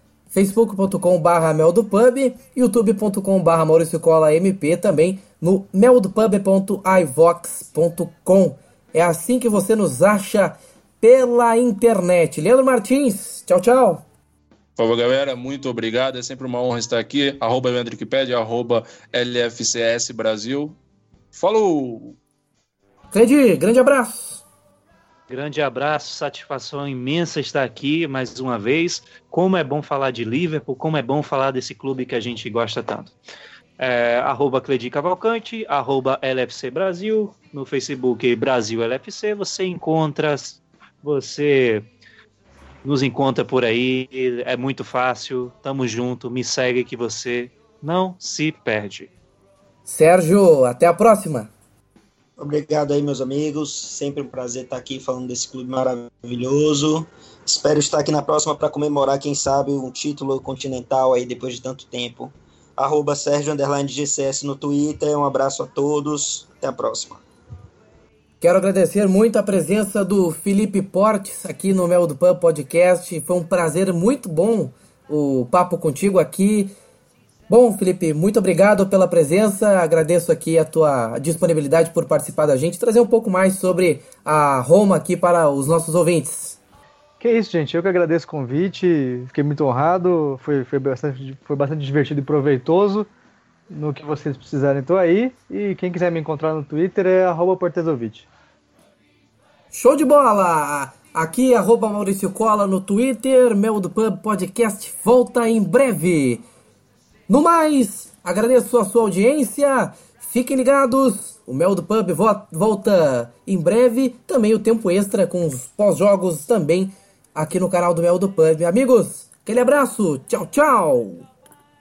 facebook.com barra Mel do Pub, youtube.com barra Maurício Cola MP, também no meldopub.ivox.com. É assim que você nos acha pela internet. Leandro Martins, tchau, tchau. Falou, galera. Muito obrigado. É sempre uma honra estar aqui. Arroba Wikipedia, arroba LFCS Brasil. Falou! Cleide, grande abraço. Grande abraço, satisfação imensa estar aqui mais uma vez. Como é bom falar de Liverpool, como é bom falar desse clube que a gente gosta tanto. É, arroba Cledi Cavalcante, arroba LFC Brasil, no Facebook Brasil LFC, você encontra, você nos encontra por aí, é muito fácil, tamo junto, me segue que você não se perde. Sérgio, até a próxima. Obrigado aí, meus amigos. Sempre um prazer estar aqui falando desse clube maravilhoso. Espero estar aqui na próxima para comemorar, quem sabe, um título continental aí depois de tanto tempo. Arroba Sérgio GCS no Twitter. Um abraço a todos. Até a próxima. Quero agradecer muito a presença do Felipe Portes aqui no Mel do Pan Podcast. Foi um prazer muito bom o papo contigo aqui. Bom, Felipe, muito obrigado pela presença. Agradeço aqui a tua disponibilidade por participar da gente, trazer um pouco mais sobre a Roma aqui para os nossos ouvintes. Que isso, gente. Eu que agradeço o convite. Fiquei muito honrado. Foi, foi, bastante, foi bastante divertido e proveitoso. No que vocês precisarem, estou aí. E quem quiser me encontrar no Twitter é Portezovic. Show de bola! Aqui, arroba Maurício Cola no Twitter, Mel do Pub Podcast volta em breve. No mais, agradeço a sua audiência, fiquem ligados, o Mel do Pub volta em breve, também o tempo extra com os pós-jogos também aqui no canal do Mel do Pub. Amigos, aquele abraço, tchau, tchau!